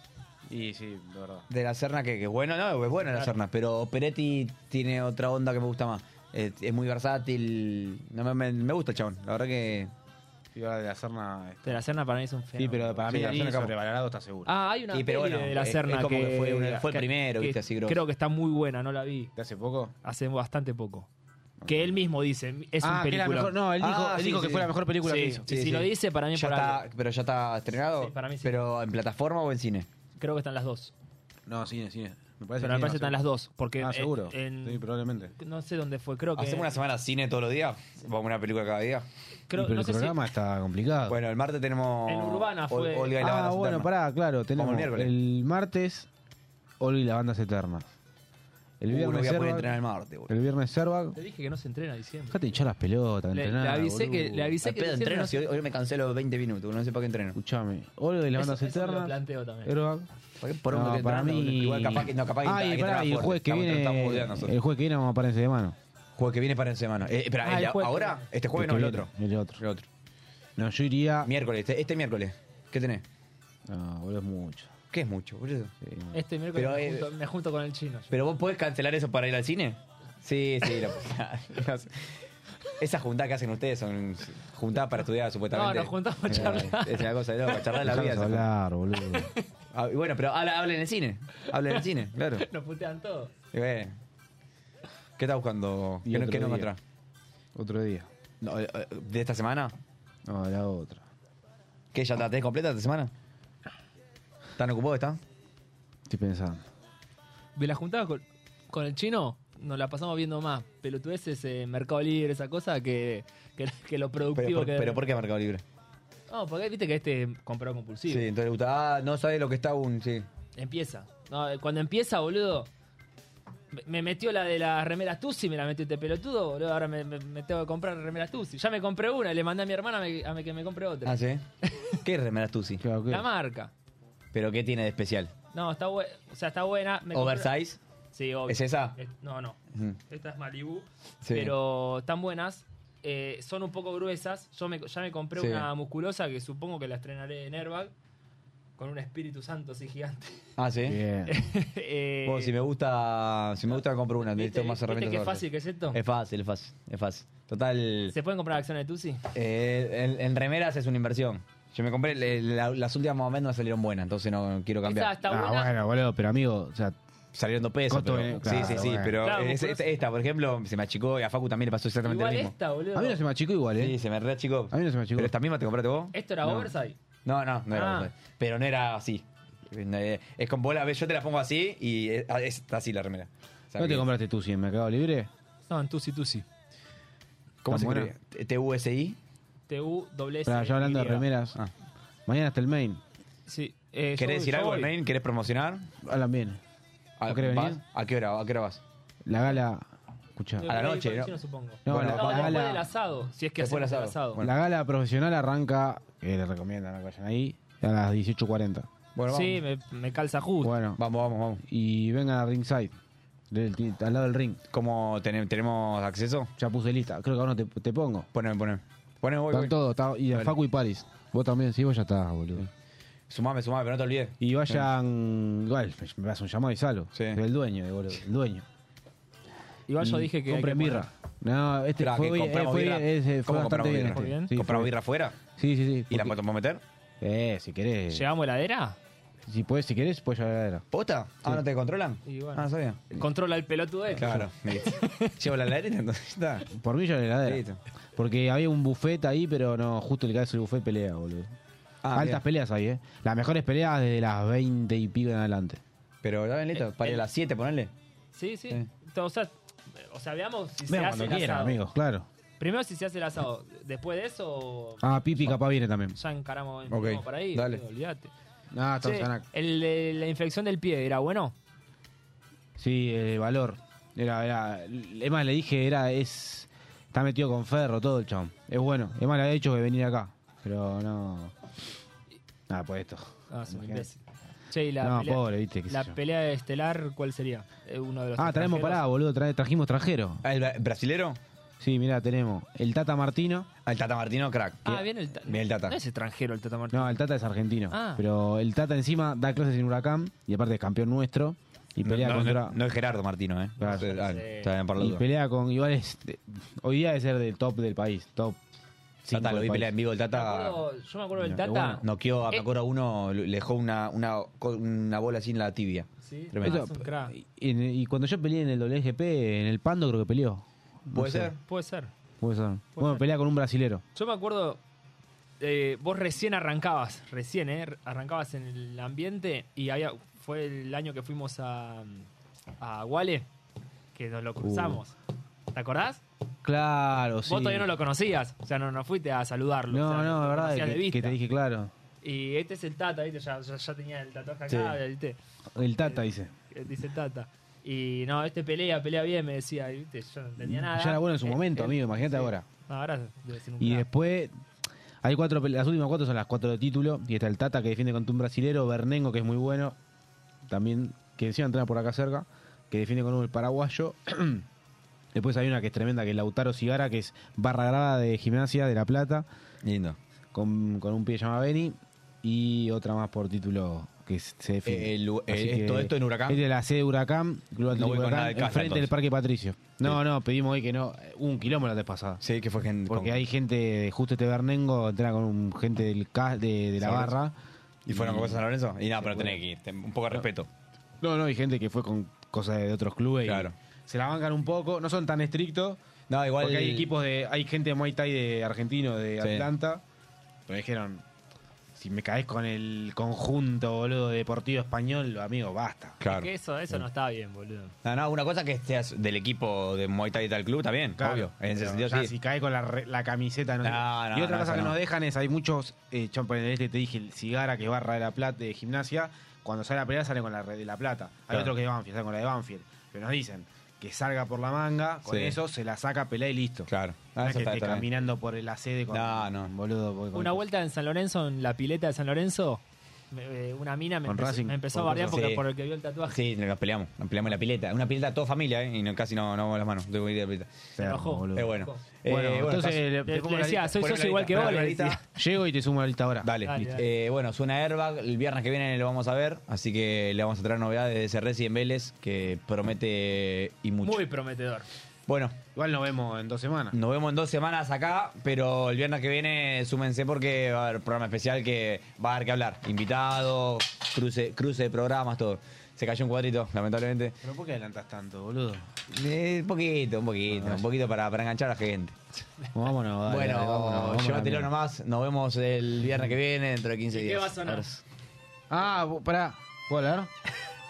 Y sí, de verdad. De la Serna, que, que es bueno, no, es buena la Serna, pero Peretti tiene otra onda que me gusta más. Es, es muy versátil. No, me, me- me gusta el chabón. La verdad que. Sí, ahora de la Serna. De la Serna para mí es un fenómeno. Sí, pero para mí Sí, la Daniel Serna- sobrevalorado está seguro. Ah, hay una Sí, pero peli bueno, de la es- es Serna como que, que fue una- fue el que- primero, que viste, así grosso. Creo que está muy buena, no la vi. ¿De hace poco? Hace bastante poco. Que él mismo dice, es un ah, que la película. mejor. No, él dijo, Ah, él sí, dijo sí, que sí. fue la mejor película que hizo. Sí, Sí, si sí. lo dice, para mí es Ya por está, algo. pero ya está estrenado. Sí, para mí sí. Pero en plataforma o en cine. Creo que están las dos. No, cine, cine. Me parece cine, Pero me parece que no, están las dos. Porque Ah, en- seguro. en- Sí, probablemente. no sé dónde fue, creo que. ¿Hacemos una semana cine todos los días? ¿Vamos a una película cada día? creo- Y pero no el sé si- programa está complicado. Bueno, el martes tenemos. En Urbana Ol- fue- Olga y la ah, banda bueno, Suterna. pará, claro. Vamos Tenemos el miércoles. el martes Olga y las bandas eternas. El Uh, no viernes voy a poder entrenar Servag. el martes, boludo. El viernes Servag. Te dije que no se entrena en diciembre. Dejate hinchar las pelotas, Le- entrenar. le avisé que- le avisé Al que pedo, diciembre entreno, no- si hoy, hoy me cancelo 20 minutos, no sé para qué entreno. Escuchame. Olga y las Eso- bandas eso me lo eternas. planteo también. Servag. ¿Para qué por No, que para entrenando? mí. Igual capaz que, no, capaz que Ah, hay y que pará, entrenar y el fuerte. jueves que Estamos- estamos viene. Eh, boludeando nosotros. El jueves que viene vamos a parense de mano. Jueves que viene para en semana. Eh, espera, Ah, el de- el jueves que ahora, viene. este jueves no, que el viene, otro. El otro. El otro. No, yo iría. Miércoles, este, este miércoles. ¿Qué tenés? No, boludo, es mucho. ¿Qué es mucho, boludo? Sí. Este miércoles Pero, me, eh, junto, me junto con el chino. ¿Pero vos podés cancelar eso para ir al cine? Sí, sí, la no sé. Esas juntadas que hacen ustedes son juntadas para estudiar, supuestamente. No, nos juntamos a Eh, charlar. Es una cosa de loco, charlar la vida. esa Dejanos hablar, boludo. juntada. Ah, y bueno, pero habla, habla en el cine. Habla en el cine, claro. Nos putean todos. Y bueno. ¿Qué estás buscando? Y ¿Qué no, otro qué no día. encontrás? Otro día. No, eh, eh, ¿De esta semana? No, la otra. ¿Qué ya la tenés completa esta semana? ¿Están ocupados? ¿Están? Estoy pensando. De la juntada con, con el chino, nos la pasamos viendo más pelotudeces, eh, Mercado Libre, esa cosa, que, que, que lo productivo Pero, por- que... pero ¿por qué Mercado Libre? No, porque viste que este compró compulsivo. Sí, entonces le gusta. Ah, no sabe lo que está un. Sí. Empieza. No, eh, cuando empieza, boludo, me- me metió la de las remeras Tusi, me la metió este pelotudo, boludo, ahora me, me- me tengo que comprar remeras Tusi. Ya me compré una, y le mandé a mi hermana a, me- a me- que me compre otra. Ah, sí. ¿Qué remeras tú sí? Claro que. La marca. ¿Pero qué tiene de especial? No, está buena, o sea, está buena. me compré- ¿Oversize? Sí, obvio. ¿Es esa? Eh, No, no. Ujú. Estas Malibu, Sí. pero están buenas. eh, son un poco gruesas. Yo me- ya me compré Sí. una musculosa que supongo que la estrenaré en Airbag. Con un espíritu santo así gigante. Ah, sí. Bien. Eh, Vos, si me gusta, si me gusta, compro una. ¿viste, Necesito más viste herramientas. qué ahora. fácil que es esto? Es fácil, es fácil, es fácil. Total, ¿Se pueden comprar acciones de Tusi? eh, en, en remeras es una inversión. Yo me compré, le- la- las últimas más o menos no salieron buenas, entonces no quiero Esa cambiar. está ah, buena. bueno, boludo, pero amigo, o sea, Salieron dos pesos. Costo pero- bene- claro, sí, sí, sí, bueno. pero Claro, es- pero- es- esta, por ejemplo, se me achicó y a Facu también le pasó exactamente Igual lo mismo. esta, boludo. a mí no se me achicó igual, ¿eh? Sí, se me re achicó. A mí no se me achicó. ¿Pero esta misma te compraste vos? Esto era No. oversize. No, no, no era Eh. Ah. oversize. Pero no era así. No, eh, Es con bola, ves, yo te la pongo así y es, ah, es- está así la remera. O sea, ¿No te que- compraste tú si en Mercado Libre? No, en Tusi Tusi. ¿Cómo se ¿Tan escribe? ¿TUSI? TU, doble S. Para ya hablando de Y. remeras. Ah. Mañana hasta el main. Sí. eh, yo voy- ¿Querés decir yo algo al voy. main? ¿Querés promocionar? Hablan bien. ¿A, Ah, ¿No querés vas? venir? ¿A qué hora? ¿A qué hora vas? La gala. Escuchá. A la Yo noche, voy ¿no? con el chino, supongo. No, Bueno, la, No, la después gala, del asado, si es que Después del hacemos asado. el asado. Bueno. la gala profesional arranca, que les recomiendan que vayan ahí, a las 18.40. Bueno, vamos. sí, me, me calza justo. Bueno, Vamos, vamos, vamos. y vengan a ringside, del- del- al lado del ring. ¿Cómo tenem- tenemos acceso? Ya puse lista, creo que ahora no te, te pongo. Poneme, poneme. Poneme, voy, Están voy. todos, está- y a Dale. Facu y Paris. Vos también, sí, vos ya estás, boludo. Sumame, sumame, pero no te olvides. Y vayan, igual, me vas un llamado y salgo. Sí. El dueño, eh, boludo, el dueño. Igual yo Y dije que. Compren hay que birra. No, este Esperá, fue, que bien, eh, compramos fue, birra. bien, ese fue ¿Cómo bastante compramos bien. birra? este. Bien. Sí, ¿Compramos fue- birra afuera? Sí, sí, sí. ¿Y la Porque- podemos meter? Eh, si querés. poner- ¿Llevamos heladera? Si puedes, si querés, puedes llevar a la heladera. ¿Posta? Ah, Sí. ¿no te controlan? Y bueno. Ah, no sabía. Controla el pelotudo este. Claro, listo. Llevo la heladera, entonces está. Por mí yo a la heladera. Listo. Porque había un buffet ahí, pero no, justo el que hace el buffet pelea, boludo. Ah, Altas bien. peleas ahí, ¿eh? Las mejores peleas desde las 20 y pico en adelante. Pero ya ven Eh, listo, para ir a las 7, ponele. Sí, sí. Sí. O sea, o sea, veamos si Vean se hace cuando el quieran, asado. amigos, claro. Primero si se hace el asado. Después de eso, Ah, Pipi capaz viene también. ya encaramos Ok, vamos para ahí. dale. boludo, Olvídate. Ah, estamos Che, en ac- el de la infección del pie, ¿era bueno? Sí, el valor. Era, era, es más, le dije, era, es. Está metido con ferro todo el chabón. Es bueno. Es más, le había dicho que venir acá. Pero no. Nada, pues esto. Ah, es un Imagínate. imbécil. Che, y la no, pelea, pobre, viste. qué sé la yo. pelea estelar, ¿cuál sería? Eh, Uno de los Ah, traemos extranjeros. pará, boludo. tra- trajimos trajero. Ah, ¿El bra- brasilero? Sí, mirá, tenemos el Tata Martino. Ah, el Tata Martino, crack. Ah, viene el, ta- Viene el Tata. No es extranjero el Tata Martín. No, el Tata es argentino. Ah. Pero el Tata encima da clases en Huracán y aparte es campeón nuestro. Y No, pelea no, contra. no- no es Gerardo Martino, ¿eh? Claro. Ah, Está bien, por la y duda. pelea con. Igual es. de- hoy día debe ser del top del país. Top. cinco Tata, lo del vi país. pelear en vivo. El Me Tata acuerdo- yo me acuerdo del No, Tata. bueno, noqueó, a- me Eh. acuerdo a uno, le dejó una, una, co- una bola así en la tibia. Sí, Tremendo. ah, es un crack. Y, y cuando yo peleé en el WGP, en el Pando creo que peleó. No ¿Puede sé, ser? Puede ser. puede ser. bueno, pelea con un brasilero. Yo me acuerdo, eh, vos recién arrancabas, recién, ¿eh? Arrancabas en el ambiente y había, fue el año que fuimos a, a Guale, que nos lo cruzamos. ¿Te acordás? Claro, Uh. sí. Vos todavía no lo conocías, o sea, no, no fuiste a saludarlo. No, o sea, no, lo la verdad conocías que, de vista. que te dije claro. Y este es el Tata, ¿viste? Ya, ya, ya tenía el tatuaje Sí. acá, ¿viste? El Tata dice. Eh, Dice Tata. Y no, este pelea, pelea bien, me decía, y, ¿viste? Yo no entendía nada. Mm, Ya era bueno en su Eh, momento, eh, amigo, imagínate sí. ahora. No, ahora debe ser un Y crack. después, hay cuatro, pele- las últimas cuatro son las cuatro de título. Y está el Tata que defiende contra un brasilero, Bernengo que es muy bueno, también, que encima entrena por acá cerca, que defiende con un paraguayo. después hay una que es tremenda, que es Lautaro Cigara, que es barra grada de gimnasia de La Plata, Lindo. con, con un pie llamado Beni. Y otra más por título que es- se defiende. Eh, el- eh, Así es- que- todo esto en Huracán. Es de la sede de Huracán, Club Atlético voy con Huracán, nada de casa, enfrente del entonces. Parque Patricio. No, no, pedimos hoy que no, eh, un kilómetro de pasada. Sí, que fue gente. Porque con- hay gente, justo este Bernengo entrena con un- gente del, ca- de, de la San Lorenzo. barra. ¿Y fueron con San Lorenzo? Y nada, pero tenés que ir. ten- Un poco de respeto. No, no, hay gente que fue con cosas de otros clubes. y Claro. se la bancan un poco, no son tan estrictos. No, igual. Porque hay equipos de. Hay gente de Muay Thai de argentino, de Sí. Atlanta. Pero dijeron: si me caes con el conjunto, boludo, deportivo español, amigo, basta. Claro. Que eso, eso no está bien, boludo. No, no, una cosa que seas del equipo de Muay Thai y tal club, también, obvio. En ese Pero sentido, ya sí. Si cae con la, re- la camiseta, no, sé No, qué. no, Y otra no, cosa eso que no. nos dejan es: hay muchos, eh, champa en el este, te dije, el Cigara, que es barra de la plata de gimnasia. Cuando sale a pelear, sale con la re- de la plata. Hay Claro. otros que de Banfield, salen con la de Banfield. Pero nos dicen que salga por la manga, con Sí. eso se la saca, pelea y listo. Claro. No Ah, es eso que está- esté está bien. caminando por la sede con No, no. boludo. porque con- Una vuelta en San Lorenzo, en la pileta de San Lorenzo, me- eh, una mina me Con empezó, Racing, me empezó a por bardear ejemplo. porque, Sí. por el que vio el tatuaje. Sí, nos peleamos, nos peleamos en la pileta. Una pileta toda familia, ¿eh? Y no- casi no, no vamos las manos. Tengo que ir a la pileta. Fermo, enojó. boludo. Es bueno. Eh, Bueno, entonces estás- le, Le- le pongo le la decía, lista. soy Poneme socio la igual que lista, vos, le poneme la decía. lista. Llego y te sumo la lista ahora. Dale. Dale, listo. dale. Eh, bueno, suena Airbag. El viernes que viene lo vamos a ver. Así que le vamos a traer novedades de ese Resi en Vélez que promete y mucho. Muy prometedor. Bueno, Igual nos vemos en dos semanas. nos vemos en dos semanas acá. Pero el viernes que viene súmense porque va a haber programa especial que va a haber que hablar. Invitados, cruce, cruce de programas, todo. Se cayó un cuadrito, lamentablemente. ¿Pero por qué adelantas tanto, boludo? Eh, un poquito, un poquito, un poquito para, para enganchar a la gente. Vámonos, dale, bueno, dale, vámonos, vámonos, llévatelo amigo. nomás. Nos vemos el viernes que viene, dentro de 15 ¿Y qué días. va a sonar? Abrazo. Ah, bu- pará, ¿puedo hablar?